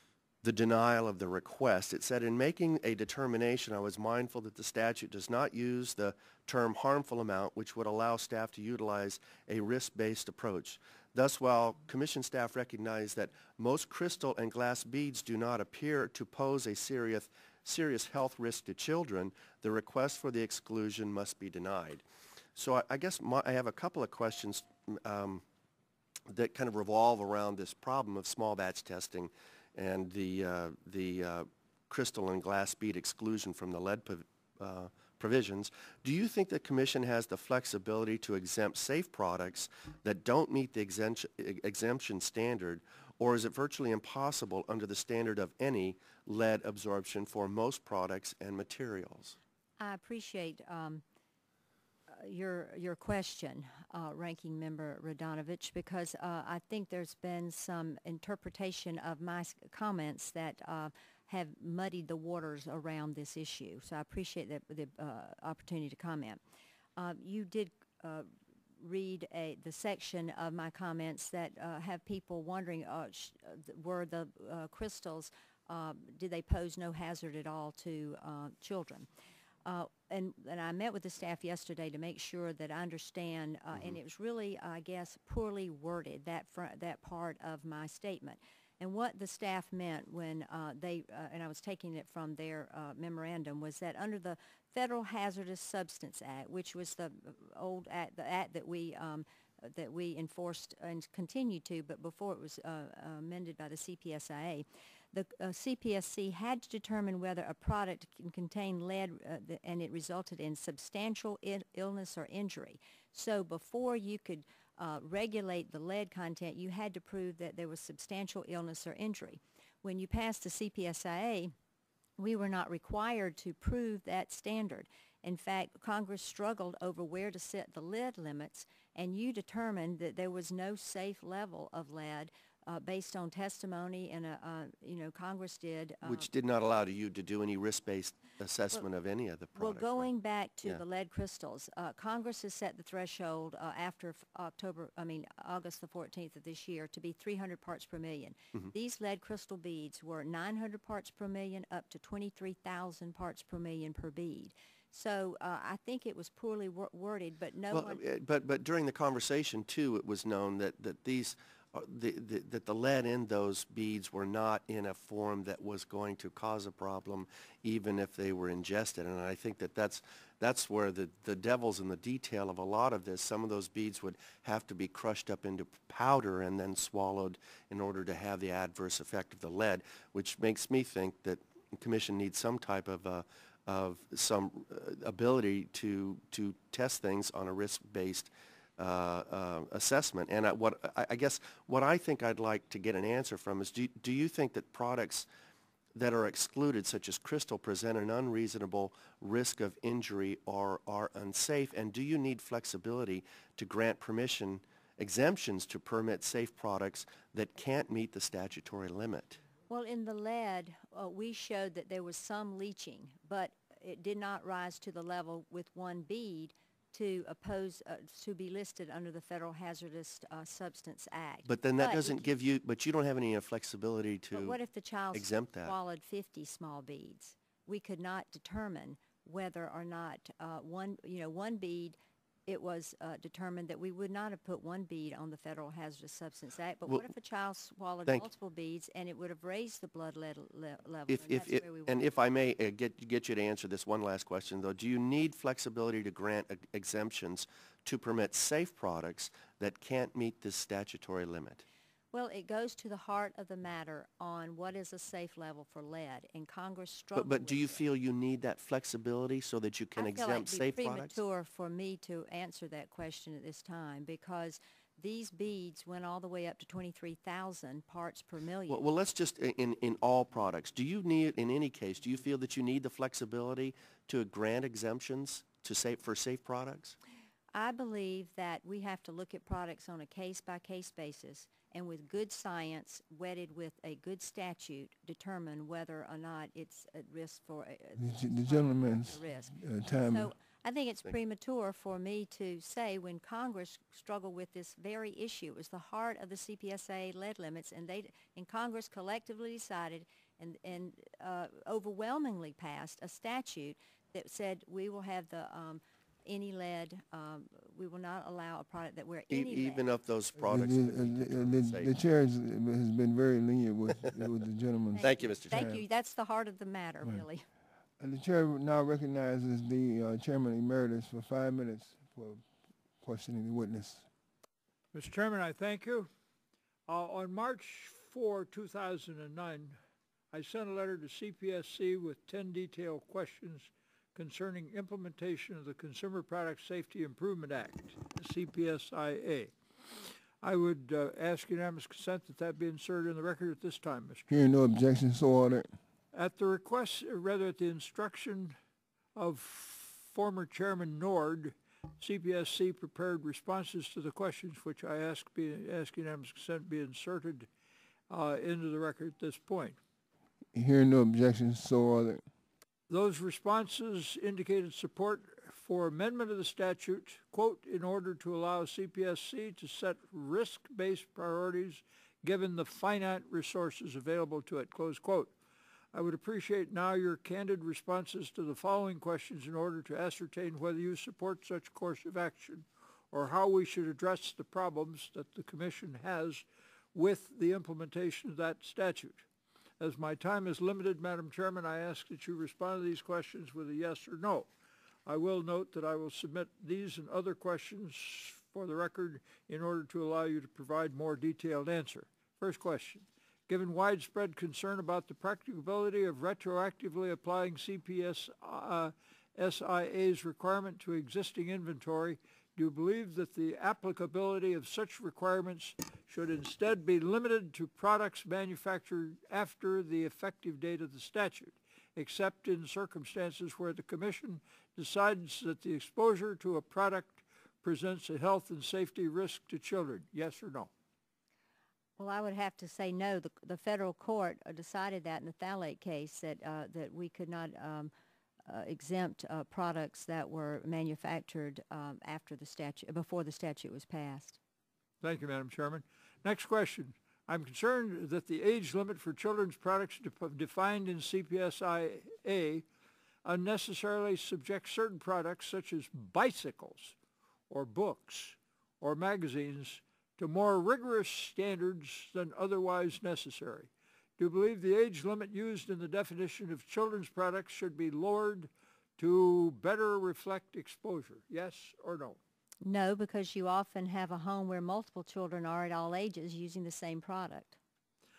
the denial of the request. It said, in making a determination, I was mindful that the statute does not use the term harmful amount, which would allow staff to utilize a risk-based approach. Thus, while commission staff recognize that most crystal and glass beads do not appear to pose a serious serious health risk to children, the request for the exclusion must be denied. So I, I guess my, I have a couple of questions um, that kind of revolve around this problem of small batch testing and the, uh, the uh, crystal and glass bead exclusion from the lead uh, provisions. Do you think the Commission has the flexibility to exempt safe products that don't meet the exemption, exemption standard or is it virtually impossible under the standard of any lead absorption for most products and materials? I appreciate um, your your question, uh, Ranking Member Radanovich, because uh, I think there's been some interpretation of my comments that uh, have muddied the waters around this issue. So I appreciate the, the uh, opportunity to comment. Uh, you did read a, the section of my comments that uh, have people wondering, uh, uh were the uh, crystals, uh, did they pose no hazard at all to children? And, and I met with the staff yesterday to make sure that I understand, mm-hmm. and it was really, I guess, poorly worded, that, fr- that part of my statement. And what the staff meant when uh, they, uh, and I was taking it from their uh, memorandum, was that under the Federal Hazardous Substance Act, which was the old act, the act that we um, that we enforced and continued to, but before it was uh, amended by the CPSIA, the uh, CPSC had to determine whether a product can contain lead uh, and it resulted in substantial Il- illness or injury. So before you could uh, regulate the lead content, you had to prove that there was substantial illness or injury. When you passed the CPSIA, we were not required to prove that standard. In fact, Congress struggled over where to set the lead limits, and you determined that there was no safe level of lead uh, based on testimony and, uh, uh, you know, Congress did. Uh, Which did not allow you to do any risk-based assessment well, of any of the products. Well, going right? back to yeah. the lead crystals, uh, Congress has set the threshold uh, after October, I mean, August the 14th of this year to be 300 parts per 1000000 mm-hmm. These lead crystal beads were 900 parts per million up to 23,000 parts per million per bead. So uh, I think it was poorly wor- worded, but no well, one... But, but during the conversation, too, it was known that, that these uh, the, that the lead in those beads were not in a form that was going to cause a problem even if they were ingested. And I think that that's, that's where the, the devil's in the detail of a lot of this. Some of those beads would have to be crushed up into powder and then swallowed in order to have the adverse effect of the lead, which makes me think that the commission needs some type of, uh, of some uh, ability to, to test things on a risk-based uh, uh, assessment. And I, what I, I, guess what I think I'd like to get an answer from is, do, do you think that products that are excluded, such as crystal, present an unreasonable risk of injury or are unsafe? And do you need flexibility to grant permission exemptions to permit safe products that can't meet the statutory limit? Well, in the lead, uh, we showed that there was some leaching, but it did not rise to the level with one bead to oppose, uh, to be listed under the Federal Hazardous uh, Substance Act. But then that But doesn't give you, but you don't have any uh, flexibility But to what if the child exempt that. swallowed 50 small beads? We could not determine whether or not uh, one, you know, one bead, it was uh, determined that we would not have put one bead on the Federal Hazardous Substance Act. But Well, what if a child swallowed multiple beads and it would have raised the blood lead le- level? If, and if, if, and if I may uh, get, get you to answer this one last question, though, do you need flexibility to grant ex- exemptions to permit safe products that can't meet this statutory limit? Well, it goes to the heart of the matter on what is a safe level for lead, and Congress struggled But, but do you it. feel you need that flexibility so that you can I feel like it'd safe be products? premature for me to answer that question at this time because these beads went all the way up to 23,000 parts per million. Well, well, let's just, in, in all products, do you need, in any case, do you feel that you need the flexibility to grant exemptions to safe, for safe products? I believe that we have to look at products on a case-by-case basis and with good science, wedded with a good statute, determine whether or not it's at risk for a, The the gentleman's a risk. uh, time. So I think it's Thank premature for me to say when Congress struggled with this very issue, it was the heart of the CPSA lead limits, and they, and Congress collectively decided and, and uh, overwhelmingly passed a statute that said we will have the, um, any lead, um, we will not allow a product that where E- any lead. Even of those products? The, that we the- deem the- safe? the chair has, has been very lenient with, with the gentleman. Thank you, Mr. Chair. Thank you. That's the heart of the matter, Right. really. And the chair now recognizes the uh, chairman emeritus for five minutes for questioning the witness. Mr. Chairman, I thank you. Uh, on March 4, 2009, I sent a letter to CPSC with 10 detailed questions concerning implementation of the Consumer Product Safety Improvement Act, CPSIA. I would uh, ask unanimous consent that that be inserted in the record at this time, Mr. Hearing no objections, so ordered. At the request, or rather at the instruction of former Chairman Nord, CPSC prepared responses to the questions which I ask be, ask unanimous consent be inserted uh, into the record at this point. Hearing no objections, so ordered. Those responses indicated support for amendment of the statute, quote, in order to allow CPSC to set risk-based priorities given the finite resources available to it, close quote. I would appreciate now your candid responses to the following questions in order to ascertain whether you support such course of action or how we should address the problems that the Commission has with the implementation of that statute. As my time is limited, Madam Chairman, I ask that you respond to these questions with a yes or no. I will note that I will submit these and other questions for the record in order to allow you to provide more detailed answer. First question. Given widespread concern about the practicability of retroactively applying CPS uh, SIA's requirement to existing inventory, do you believe that the applicability of such requirements should instead be limited to products manufactured after the effective date of the statute, except in circumstances where the Commission decides that the exposure to a product presents a health and safety risk to children? Yes or no? Well, I would have to say no. The, the federal court uh, decided that in the phthalate case that, uh, that we could not um, uh, exempt uh, products that were manufactured um, after the statute, before the statute was passed. Thank you, Madam Chairman. Next question. I'm concerned that the age limit for children's products de- defined in CPSIA unnecessarily subjects certain products such as bicycles or books or magazines to more rigorous standards than otherwise necessary. Do you believe the age limit used in the definition of children's products should be lowered to better reflect exposure? Yes or no? No, because you often have a home where multiple children are at all ages using the same product.